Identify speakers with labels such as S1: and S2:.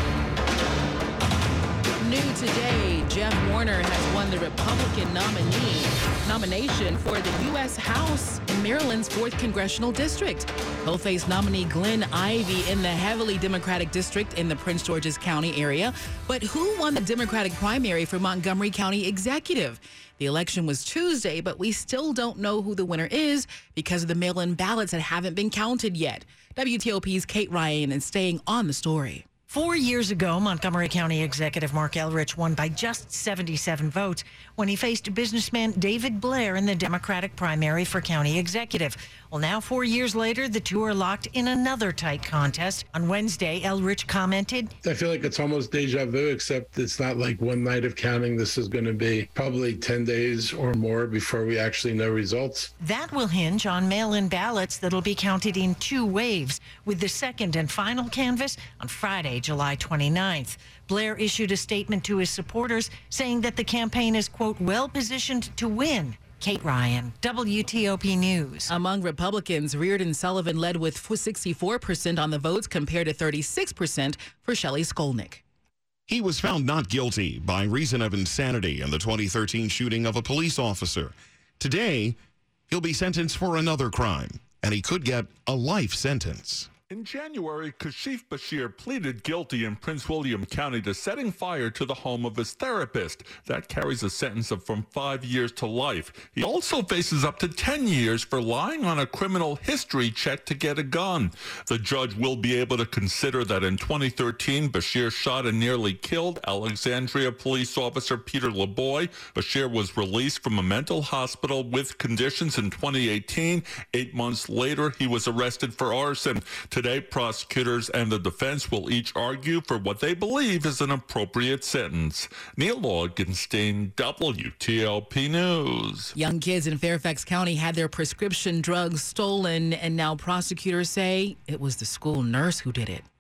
S1: Today, Jeff Warner has won the Republican nominee nomination for the U.S. House in Maryland's 4th Congressional District. He'll face nominee Glenn Ivey in the heavily Democratic district in the Prince George's County area. But who won the Democratic primary for Montgomery County Executive? The election was Tuesday, but we still don't know who the winner is because of the mail in ballots that haven't been counted yet. WTOP's Kate Ryan is staying on the story.
S2: Four years ago, Montgomery County Executive Marc Elrich won by just 77 votes when he faced businessman David Blair in the Democratic primary for county executive. Well, now, four years later, the two are locked in another tight contest. On Wednesday, Elrich commented
S3: I feel like it's almost deja vu, except it's not like one night of counting. This is going to be probably 10 days or more before we actually know results.
S2: that will hinge on mail in ballots that'll be counted in two waves, with the second and final canvass on Friday, July 29th. Blair issued a statement to his supporters saying that the campaign is, quote, well positioned to win. Kate Ryan, WTOP News.
S1: Among Republicans, Reardon Sullivan led with 64% on the votes compared to 36% for Shelley Skolnick.
S4: He was found not guilty by reason of insanity in the 2013 shooting of a police officer. Today, he'll be sentenced for another crime, and he could get a life sentence.
S5: In January, Kashif Bashir pleaded guilty in Prince William County to setting fire to the home of his therapist. That carries a sentence of from five years to life. He also faces up to 10 years for lying on a criminal history check to get a gun. The judge will be able to consider that in 2013, Bashir shot and nearly killed Alexandria police officer Peter Laboy. Bashir was released from a mental hospital with conditions in 2018. Eight months later, he was arrested for arson. Today, prosecutors and the defense will each argue for what they believe is an appropriate sentence. Neil Augenstein, WTOP News.
S1: Young kids in Fairfax County had their prescription drugs stolen, and now prosecutors say it was the school nurse who did it.